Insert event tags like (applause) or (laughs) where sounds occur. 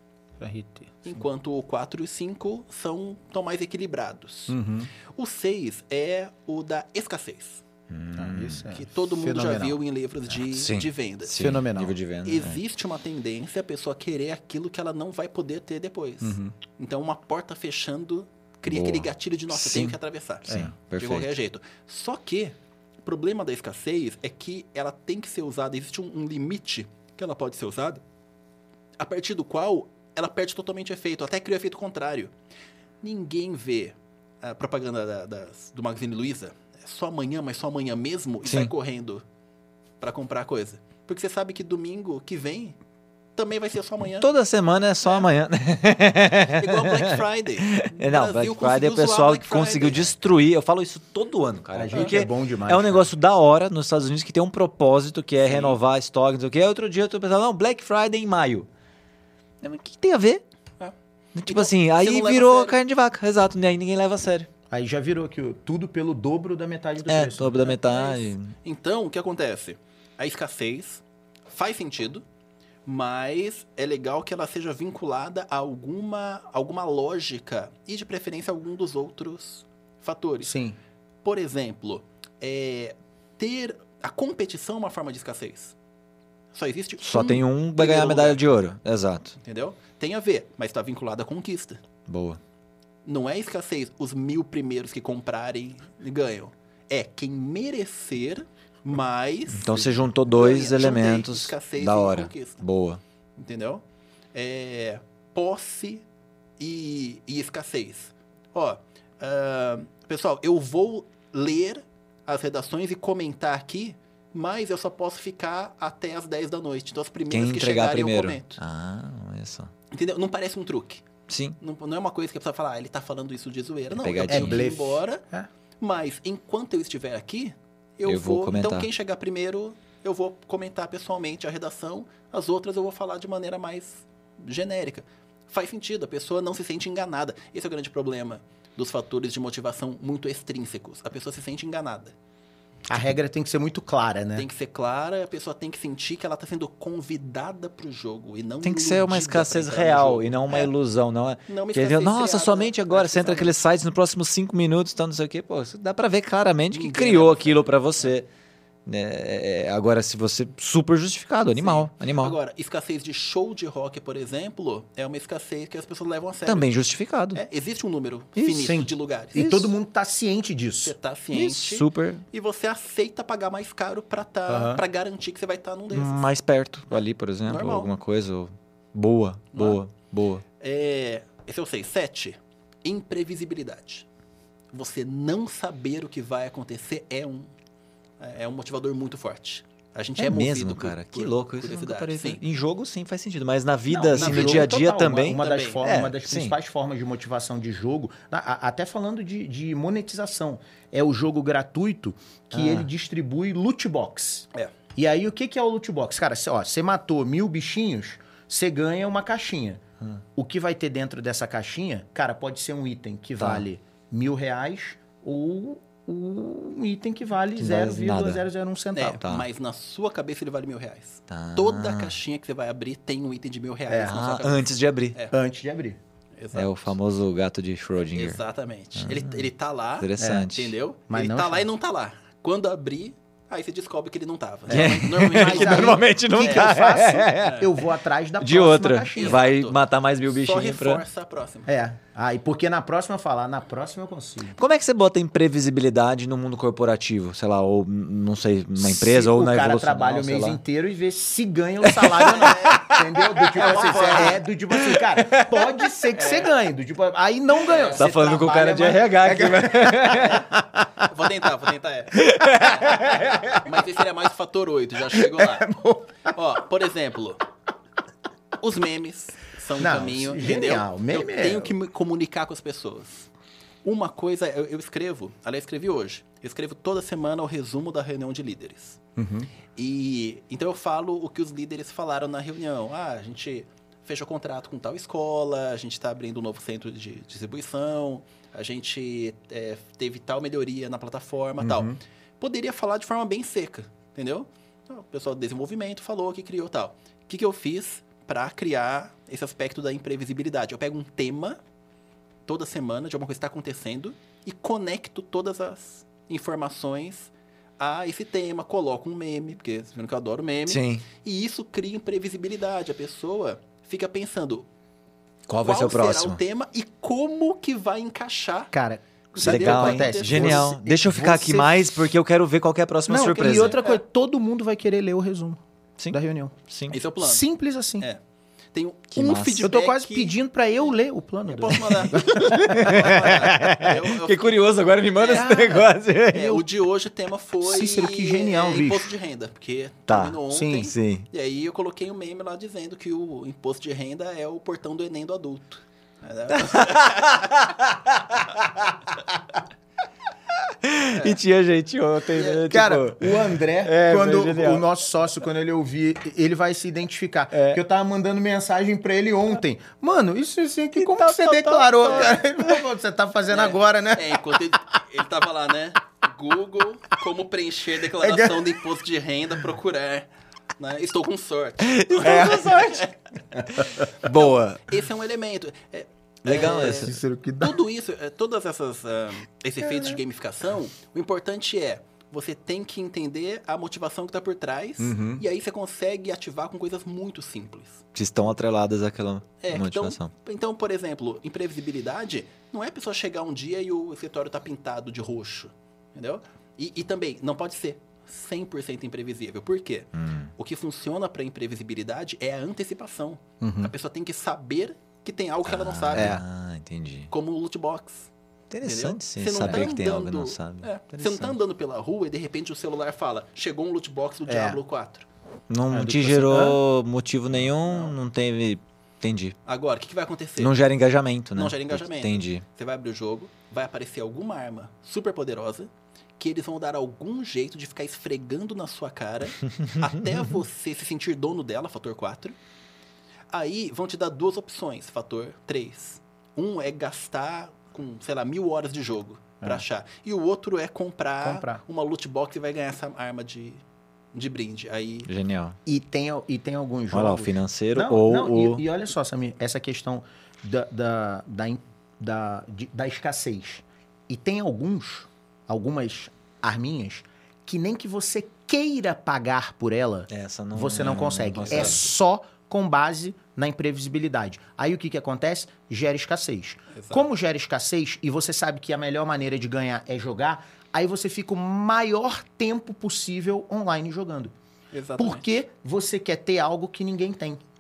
RT. Enquanto o 4 e o 5 são tão mais equilibrados. Hum. Uhum. Uhum. O 6 é o da escassez, isso é que todo mundo já fenomenal. viu em livros de, Ah, Sim. de venda. Sim, Fenomenal. Nível de venda. é. Existe uma tendência a pessoa querer aquilo que ela não vai poder ter depois. Uhum. Então, uma porta fechando cria Boa. aquele gatilho de nossa, eu Sim. tenho que atravessar. Sim, De perfeito. qualquer jeito. Só que o problema da escassez é que ela tem que ser usada, existe um, um limite que ela pode ser usada, a partir do qual ela perde totalmente efeito, até cria o efeito contrário. Ninguém vê a propaganda da- das- do Magazine Luiza, é só amanhã, mas só amanhã mesmo, e Sim. sai correndo pra comprar coisa. Porque você sabe que domingo que vem também vai ser só amanhã. Toda semana é só amanhã. (laughs) É, Igual Black Friday. Não, Black Brasil Friday conseguiu o zoar pessoal Black Friday. né? Uhum. conseguiu destruir. Eu falo isso todo ano, cara. A gente porque é bom demais, É um cara. né? negócio da hora nos Estados Unidos que tem um propósito que é renovar estoque, não sei o quê. Aí outro dia eu tô pensando, não, Black Friday em maio. Não, mas O que que tem a ver? É. Tipo Então, assim, você não aí leva a virou sério. carne de vaca, exato. né? Aí ninguém leva a sério. Aí já virou aqui, ó, tudo pelo dobro da metade do É, preço. dobro da né? metade. Então, o que acontece? A escassez faz sentido, mas é legal que ela seja vinculada a alguma, alguma lógica e, de preferência, algum dos outros fatores. Sim. Por exemplo, é, ter a competição é uma forma de escassez. Só existe Só um, tem um que vai ganhar a primeiro medalha lugar. de ouro. Exato. Entendeu? Tem a ver, mas está vinculada à conquista. Boa. Não é escassez os mil primeiros que comprarem ganham. É quem merecer mais. Então você juntou dois Ganha, juntei elementos escassez da e hora. conquista. Boa. Entendeu? É, posse e, e escassez. Ó, ah, pessoal, eu vou ler as redações e comentar aqui, mas eu só posso ficar até as 10 da noite. Então as primeiras Quem que entregar chegarem primeiro? eu comento. Ah, olha só. Entendeu? Não parece um truque. Sim. Não, não é uma coisa que a pessoa fala, ah, ele tá falando isso de zoeira. É Não, pegadinha. eu É tenho que ir blefe. embora, É. mas enquanto eu estiver aqui, eu, Eu vou vou... comentar. Então quem chegar primeiro, eu vou comentar pessoalmente a redação. As outras eu vou falar de maneira mais genérica. Faz sentido, a pessoa não se sente enganada. Esse é o grande problema dos fatores de motivação muito extrínsecos. A pessoa se sente enganada. A regra Tipo, tem que ser muito clara, É. né? Tem que ser clara, a pessoa tem que sentir que ela tá sendo convidada pro jogo e não Tem que ser uma iludida Um pra escassez entrar no real jogo. e não uma É, ilusão, não é? não uma Quer dizer, escassez né? Nossa, criada somente agora você entra artificialmente. naqueles sites nos próximos cinco minutos, tá, não sei o quê. Pô, isso dá pra ver claramente que Ninguém criou leva a aquilo pra você. né? É, agora, se você. Super justificado, animal. Animal. Agora, escassez de show de rock, por exemplo, é uma escassez que as pessoas levam a sério. Também justificado. É, existe um número Isso, finito sim. de lugares. E Isso. todo mundo tá ciente Você disso. tá ciente Isso, super e você aceita pagar mais caro pra, tá, Aham. pra garantir que você vai estar num desses. mais perto. Ali, por exemplo, Normal. alguma coisa. ou- Boa, boa, boa. É, esse eu sei. Sete, imprevisibilidade. Você não saber o que vai acontecer é um, é um motivador muito forte. A gente é, É mesmo, movido por- cara. Que por louco isso. eu nunca curiosidade, parei de- sim. Em jogo, sim, faz sentido. Mas na vida, Não, na assim, no vida, dia a dia total, uma- também. Uma, das, Também. formas, É, uma das sim. principais formas de motivação de jogo, na- a- até falando de, de monetização, é o jogo gratuito que Ah. ele distribui loot box. É. E aí, o que, que é o loot box? Cara, cê- ó, você matou mil bichinhos, você ganha uma caixinha. O que vai ter dentro dessa caixinha, cara, pode ser um item que Tá. vale mil reais ou um item que vale Que vale 0,001 centavo. É, Tá. Mas na sua cabeça ele vale mil reais. Tá. Toda caixinha que você vai abrir tem um item de mil É. reais na sua Ah, cabeça. antes de abrir. É. Antes de abrir. É, o famoso gato de Schrödinger. Exatamente. Ele, ele tá lá, Interessante. entendeu? Mas ele não tá está. lá e não tá lá. Quando abrir, aí você descobre que ele não tava. É. (laughs) Normalmente Que ele tá lá. normalmente não O que, que eu tá. faço? É. Eu vou atrás da De próxima outra. caixinha. Vai Exato. matar mais mil Só bichinhos né, pra. reforça a próxima. É. Aí, porque na próxima eu falar, na próxima eu consigo. Como é que você bota imprevisibilidade no mundo corporativo? Sei lá, ou n- não sei, na empresa Se ou o na cara evolução. trabalha o sei mês lá. inteiro e vê se ganha o salário ou (laughs) não. Entendeu? Do tipo É uma assim, forma. é do tipo assim, cara, pode ser que você ganhe. Do tipo, aí não ganhou. É. Tá falando com o cara de RH aqui, (laughs) né? (laughs) Vou tentar, vou tentar. É. Mas esse seria mais o fator 8, já (laughs) chegou lá. É Ó, por exemplo, os memes são um Não, caminho, genial, entendeu? meme eu é- tenho que me comunicar com as pessoas. Uma coisa, eu, eu escrevo, aliás, escrevi hoje. Eu escrevo toda semana o resumo da reunião de líderes. E então eu falo o que os líderes falaram na reunião. Ah, a gente fechou contrato com tal escola, a gente está abrindo um novo centro de distribuição, a gente é, teve tal melhoria na plataforma, tal. Poderia falar de forma bem seca, entendeu? Então, o pessoal do desenvolvimento falou que criou tal. O que, que eu fiz para criar esse aspecto da imprevisibilidade? Eu pego um tema toda semana de alguma coisa que está acontecendo e conecto todas as informações a esse tema, coloco um meme, porque vocês viram que eu adoro meme. Sim. E isso cria imprevisibilidade. A pessoa fica pensando Qual vai ser o será próximo? o tema e como que vai encaixar. Cara, sabe o que é Legal, hein? acontece? Genial. Você- Deixa eu ficar aqui você- mais, porque eu quero ver qual que é a próxima Não, surpresa. É. e outra coisa, todo mundo vai querer ler o resumo Sim. da reunião. (laughs) Sim. Esse é o plano. Simples assim. É. Tenho Que É um massa. feedback. Eu tô quase pedindo pra eu ler o plano do. (laughs) Posso mandar? Eu- eu- Fiquei curioso agora, me manda esse Cara, negócio. é, o de hoje o tema foi. Cícero, que genial, é, bicho. Imposto de renda, porque Tá, terminou sim, ontem. Sim. E aí eu coloquei um meme lá dizendo que o imposto de renda é o portão do Enem do (laughs) adulto. É. E tinha gente ontem, né? (laughs) Cara, tipo, o André, É, quando foi genial. o nosso sócio, quando ele ouvir, ele vai se identificar. É. Porque eu tava mandando mensagem pra ele ontem. Mano, isso assim aqui, como tal, que você tal, declarou? tal, cara? (laughs) Ele falou, Você tá fazendo É. agora, né? É, enquanto ele, ele tava lá, né? Google, como preencher declaração do imposto de renda, procurar. né? Estou com sorte. (laughs) É. boa. Esse é um elemento. É, Legal é, esse. Cícero, que dá. Tudo isso, é, todas essas ah, esses efeitos de gamificação, o importante é você tem que entender a motivação que tá por trás Uhum. e aí você consegue ativar com coisas muito simples. Que estão atreladas àquela É, motivação. Então, então, por exemplo, imprevisibilidade não é a pessoa chegar um dia e o escritório tá pintado de roxo, entendeu? E, e também não pode ser 100% imprevisível. Por quê? Hum. O que funciona para imprevisibilidade é a antecipação. A pessoa tem que saber que tem algo que ela não Uhum. sabe, Hum. Ah, entendi. como o loot box. Interessante sim, Você não saber tá que tem algo e não andando- sabe. É, você não tá andando pela rua e de repente o celular fala: chegou um loot box do É. Diablo 4. Não Ah, É, te do- gerou motivo nenhum, não teve. Entendi. Agora, o que, que vai acontecer? Não gera engajamento, né? Não gera engajamento. Entendi. Você vai abrir o jogo, vai aparecer alguma arma super poderosa que eles vão dar algum jeito de ficar esfregando na (laughs) sua cara até você se sentir dono dela, fator 4. Aí vão te dar duas opções, fator 3. Um é gastar com, sei lá, mil horas de jogo pra achar. E o outro é comprar, É. Comprar. uma loot box e vai ganhar essa arma de, de brinde. Aí. Genial. E tem, e tem alguns jogos. Olha lá, o financeiro Não, ou não, o. e, e olha só, Samir, essa questão da, da, da, in- da, de- da escassez. E tem alguns, algumas arminhas, que nem que você queira pagar por ela, É, Essa não. você não, consegue. É consegue. só com base na imprevisibilidade. Aí o que, que acontece? Gera escassez. Exato. Como gera escassez e você sabe que a melhor maneira de ganhar é jogar, aí você fica o maior tempo possível online jogando. Exatamente. Porque você quer ter algo que ninguém tem.